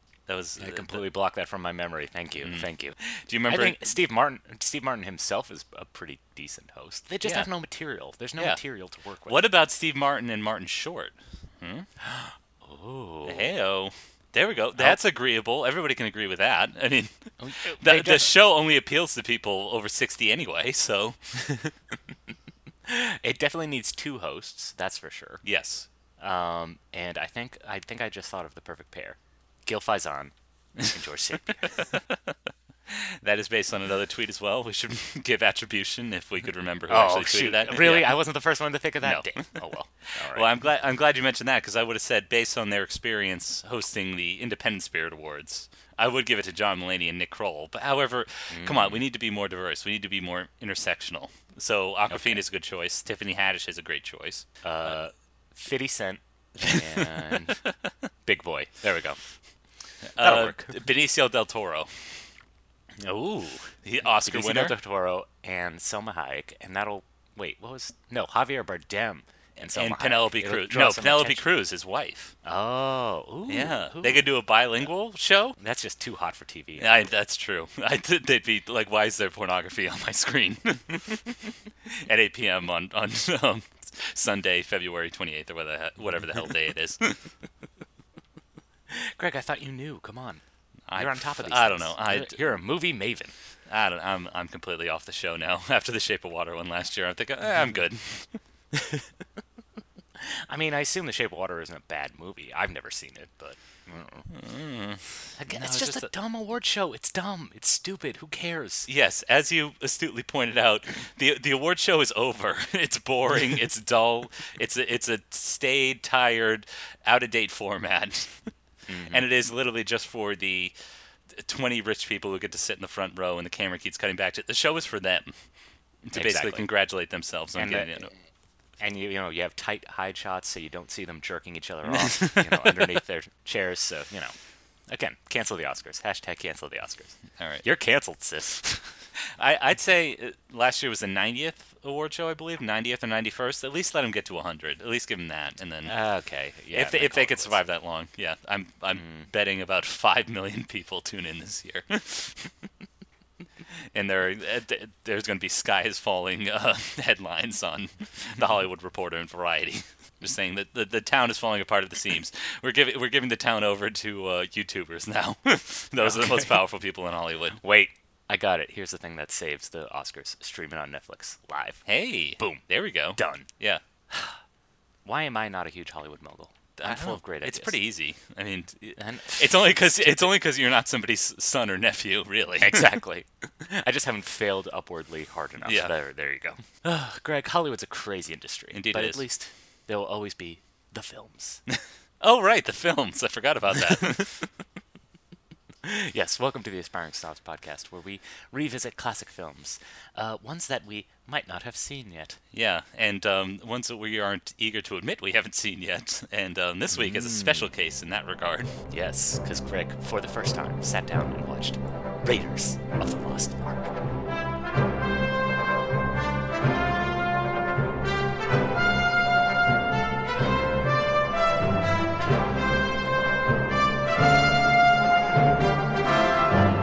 That was I completely blocked that from my memory. Thank you. Thank you. Do you remember I think Steve Martin. Steve Martin himself is a pretty decent host. They just Yeah. have no material. There's no Yeah. material to work with. What about Steve Martin and Martin Short? Hmm? Oh. Heyo. There we go. That's agreeable. Everybody can agree with that. I mean, the, the show only appeals to people over 60 anyway, so it definitely needs two hosts. That's for sure. yes. Um, and I think I think I just thought of the perfect pair: Gil Faizon and George St. That is based on another tweet as well. We should give attribution if we could remember who Oh actually tweeted shoot! that. Really? Yeah. I wasn't the first one to think of that. No. Oh well. All right. Well, I'm glad I'm glad you mentioned that because I would have said based on their experience hosting the Independent Spirit Awards, I would give it to John Mulaney and Nick Kroll. But however, come Mm. on, we need to be more diverse. We need to be more intersectional. So Awkwafina is a good choice. Tiffany Haddish is a great choice. uh, Fifty Cent and Big Boy. There we go. That'll Uh, work. Benicio del Toro, Ooh. the Oscar Benicio winner. del Toro and Salma Hayek, and that'll wait. What was no Javier Bardem and Salma and. Penelope Cruz. No, Penelope attention. Cruz, his wife. Oh, ooh, Yeah, ooh. they could do a bilingual show. That's just too hot for TV. I, that's true. I did, they'd be like, "Why is there pornography on my screen?" At 8 p.m. on on um, Sunday, February 28th, or whatever the, he- whatever the hell day it is. Greg, I thought you knew. Come on, I- you're on top of these. I don't know. I- You're, you're a movie maven. I don't. I'm I'm completely off the show now. After the Shape of Water one last year, I'm thinking eh, I'm good. I mean, I assume The Shape of Water isn't a bad movie. I've never seen it, but I again, No, it's it's just, just a a- dumb award show. It's dumb. It's stupid. Who cares? Yes, as you astutely pointed out, the the award show is over. It's boring. it's dull. It's a it's a staid, tired, out of date format, and it is literally just for the twenty rich people who get to sit in the front row, and the camera keeps cutting back to the show is for them to basically congratulate themselves on And getting the- it. And you, you know, you have tight hide shots so you don't see them jerking each other off, you know, underneath their chairs. So you know, again, cancel the Oscars. Hashtag cancel the Oscars. All right. You're canceled, sis. I, I'd say uh, last year was the 90th award show, I believe, 90th or 91st. At least let them get to 100. At least give them that, and then okay. Yeah. if they, if they could survive that long, yeah, I'm I'm betting about five million people tune in this year, and there uh, there's going to be sky is falling uh, headlines on the Hollywood Reporter and Variety. Just saying that the, the town is falling apart at the seams. We're giving we're giving the town over to uh, YouTubers now. Those are the most powerful people in Hollywood. Wait, I got it. Here's the thing that saves the Oscars: streaming on Netflix live. Hey, Boom. there we go. Done. Yeah. Why am I not a huge Hollywood mogul? I'm full of great ideas. It's pretty easy. I mean, And- it's only because it's only because you're not somebody's son or nephew, really. exactly. I just haven't failed upwardly hard enough. Yeah. There, there you go. Greg, Hollywood's a crazy industry. Indeed but it at least there will always be the films. Oh, right, the films. I forgot about that. yes, welcome to the Aspiring Snobs podcast, where we revisit classic films, uh, ones that we might not have seen yet. yeah, and um, ones that we aren't eager to admit we haven't seen yet. And um, this week is a special case in that regard. Yes, because Greg, for the first time, sat down and watched Raiders of the Lost Ark.